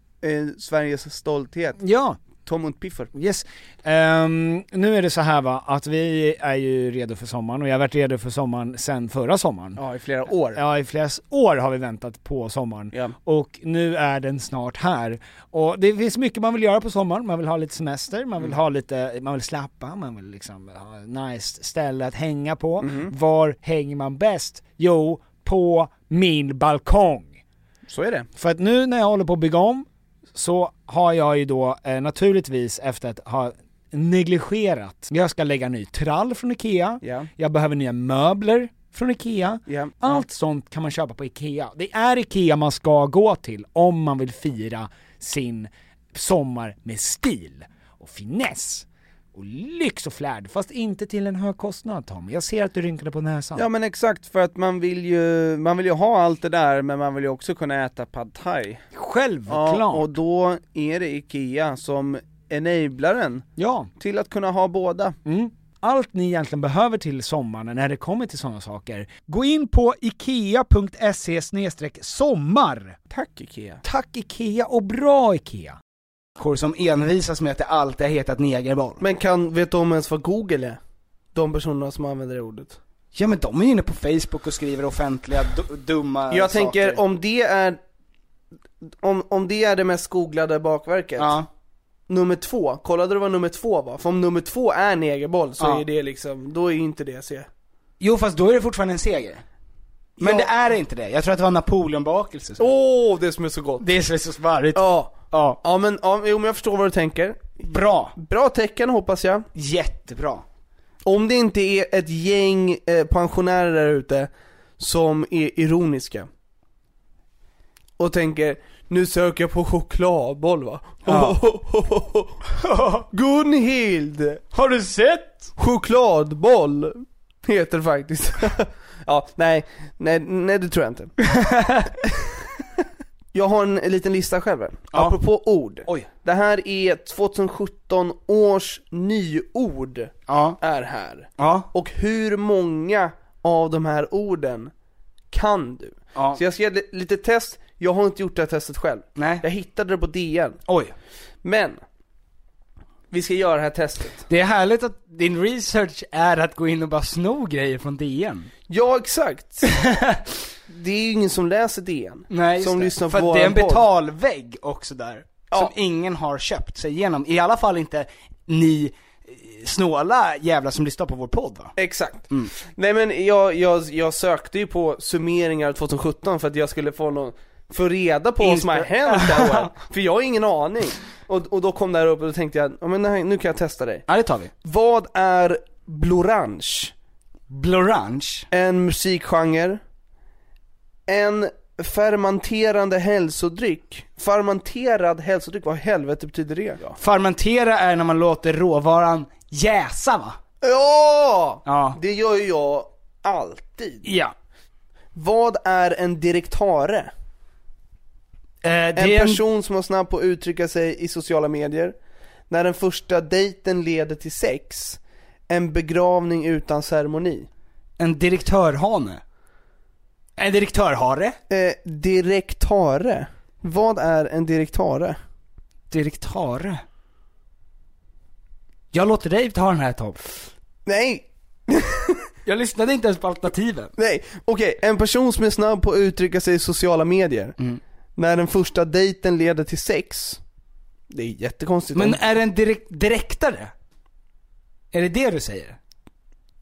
Sveriges stolthet. Ja, Tom und Piffer. Yes. Ehm, nu är det så här va, att vi är ju redo för sommaren och jag har varit redo för sommaren sen förra sommaren. Ja, i flera år. Ja, i flera s- år har vi väntat på sommaren. Och nu är den snart här. Och det finns mycket man vill göra på sommaren, man vill ha lite semester, man vill ha lite, man vill slappa, man vill liksom ha ett nice ställe att hänga på. Var hänger man bäst? Jo, på min balkong. Så är det. För att nu när jag håller på att bygga om så har jag ju då eh, naturligtvis efter att ha negligerat, jag ska lägga ny trall från IKEA, jag behöver nya möbler från IKEA. Allt sånt kan man köpa på IKEA. Det är IKEA man ska gå till om man vill fira sin sommar med stil och finess och lyx och flärd, fast inte till en hög kostnad Tom. Jag ser att du rynkade på näsan. Ja men exakt, för att man vill ju, man vill ju ha allt det där men man vill ju också kunna äta pad thai Självklart! Ja, och då är det IKEA som enablaren ja. till att kunna ha båda Mm. Allt ni egentligen behöver till sommaren när det kommer till sådana saker, gå in på ikea.se sommar. Tack IKEA. Tack IKEA och bra IKEA. Människor som envisas med att det alltid har hetat negerbarn. Men kan, vet de ens vad Google är? De personerna som använder det ordet Ja men de är ju inne på Facebook och skriver offentliga d- dumma Jag saker. tänker om det är, om, om det är det mest googlade bakverket Nummer två, kollade du vad nummer två var? För om nummer två är negerboll så Ja. är det liksom, då är ju inte det se Jo fast då är det fortfarande en seger. Men Ja. det är inte det. Jag tror att det var napoleonbakelse. som- Åh, det som är så gott! Det är så- så smarrigt. Ja, ja. ja men, ja, jo, men jag förstår vad du tänker Bra. Bra tecken hoppas jag Jättebra. Om det inte är ett gäng eh, pensionärer där ute som är ironiska och tänker nu söker jag på chokladboll va? Ja. Gunhild! Har du sett? Chokladboll heter det faktiskt. ja, nej, nej, nej det tror jag inte. jag har en liten lista själv här. Apropå ord. Oj. Det här är 2017 års nyord Ja. är här. Ja. Och hur många av de här orden kan du? Ja. Så jag ska ge li- lite test, jag har inte gjort det här testet själv. Nej. Jag hittade det på DN. Oj. Men, vi ska göra det här testet. Det är härligt att din research är att gå in och bara sno grejer från DN. Ja, exakt. det är ju ingen som läser DN. Nej, just som det. lyssnar på För att våran det är en podd. betalvägg också där. Som Ja. ingen har köpt sig igenom. I alla fall inte ni eh, snåla jävlar som lyssnar på vår podd va? Exakt. Mm. Nej men jag, jag, jag sökte ju på summeringar 2017 för att jag skulle få någon, få reda på vad som har Inspir- hänt det här året. För jag har ingen aning. Och, och då kom det här upp och då tänkte jag, ja, men nej, nu kan jag testa dig. Ja det tar vi. Vad är blorange? Blorange. En musikgenre, en fermenterande hälsodryck. Fermenterad hälsodryck, vad i helvete betyder det? Ja! Fermentera är när man låter råvaran jäsa va? Ja. Det gör ju jag alltid. Ja. Vad är en direktare? Eh, det En är en... person som var snabb på att uttrycka sig i sociala medier. När den första dejten leder till sex. En begravning utan ceremoni. en direktörhane. En direktörhare. Eh, direktare. Vad är en direktare? Direktare. Jag låter dig ta den här Tom. Nej, Jag lyssnade inte ens på alternativen. nej, okej. En person som är snabb på att uttrycka sig i sociala medier. Mm. När den första dejten leder till sex. Det är jättekonstigt. Men om- är det en direk- direktare? Är det det du säger?